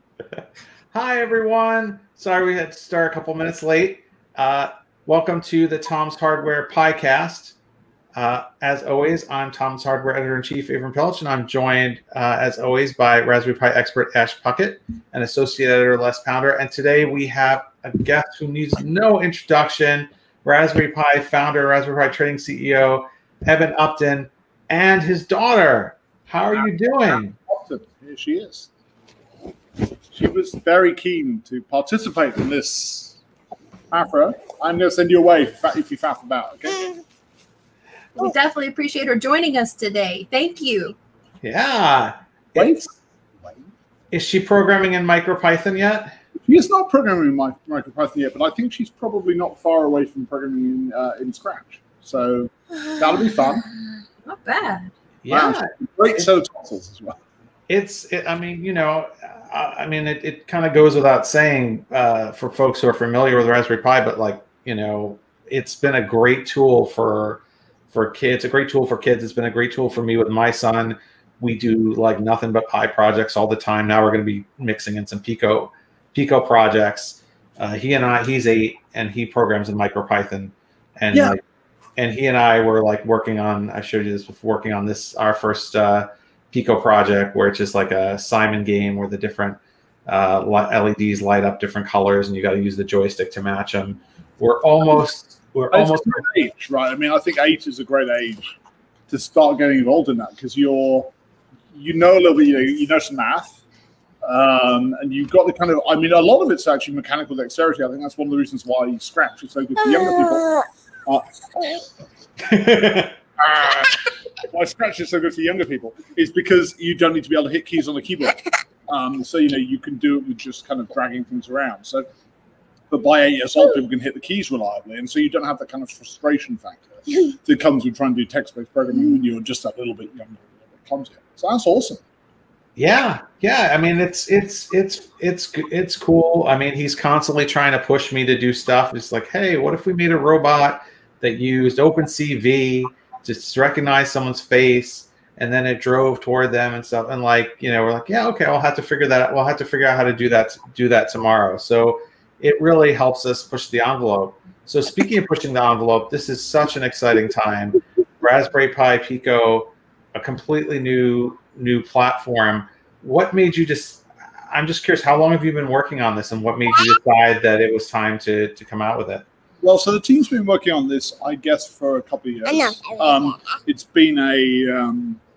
Hi, everyone. Sorry we had to start a couple minutes late. Uh, welcome to the Tom's Hardware Podcast. Uh, as always, I'm Tom's Hardware Editor in Chief, Avram Piltch, and I'm joined, uh, as always, by Raspberry Pi expert Ash Puckett and Associate Editor Les Pounder. And today we have a guest who needs no introduction Raspberry Pi founder, Raspberry Pi trading CEO, Eben Upton, and his daughter. How are you doing? Here she is. She was very keen to participate in this Afra. I'm going to send you away if you faff about, okay? We definitely appreciate her joining us today. Thank you. Yeah. Wait. Is she programming in MicroPython yet? She is not programming in MicroPython yet, but I think she's probably not far away from programming in, uh, in Scratch. So that'll be fun. Not bad. Yeah. Wow, great set of tonsils as well. It's, it, I mean, you know, uh, I mean, it, it kind of goes without saying uh, for folks who are familiar with Raspberry Pi, but like, you know, it's been a great tool for for kids. A great tool for kids. It's been a great tool for me with my son. We do like nothing but Pi projects all the time. Now we're going to be mixing in some Pico Pico projects. Uh, he and I, he's eight, and he programs in MicroPython, and Yeah. like, and he and I were like working on. I showed you this before. Working on this our first uh, Pico project, where it's just like a Simon game where the different uh, LEDs light up different colors, and you got to use the joystick to match them. We're almost we're It's almost a great age, right? I mean, I think eight is a great age to start getting involved in that because you're, you know, a little bit, you know, you know some math, um, and you've got the kind of. I mean, a lot of it's actually mechanical dexterity. I think that's one of the reasons why Scratch is so good for younger people. Uh, why Scratch is so good for younger people is because you don't need to be able to hit keys on the keyboard. Um, so you know you can do it with just kind of dragging things around. So, but by eight years old, people can hit the keys reliably, and so you don't have that kind of frustration factor that comes with trying to do text-based programming when you're just a little bit younger, a little bit clumsier. So that's awesome. Yeah, yeah. I mean, it's it's it's it's it's cool. I mean, he's constantly trying to push me to do stuff. It's like, hey, what if we made a robot that used OpenCV to recognize someone's face, and then it drove toward them and stuff. And like, you know, we're like, yeah, okay, I'll have to figure that. out. We'll have to figure out how to do that. Do that tomorrow. So it really helps us push the envelope. So speaking of pushing the envelope, this is such an exciting time. Raspberry Pi Pico, a completely new new platform. What made you just? I'm just curious. How long have you been working on this, and what made you decide that it was time to to come out with it? Well, so the team's been working on this, I guess, for a couple of years. Um, it's been a, um,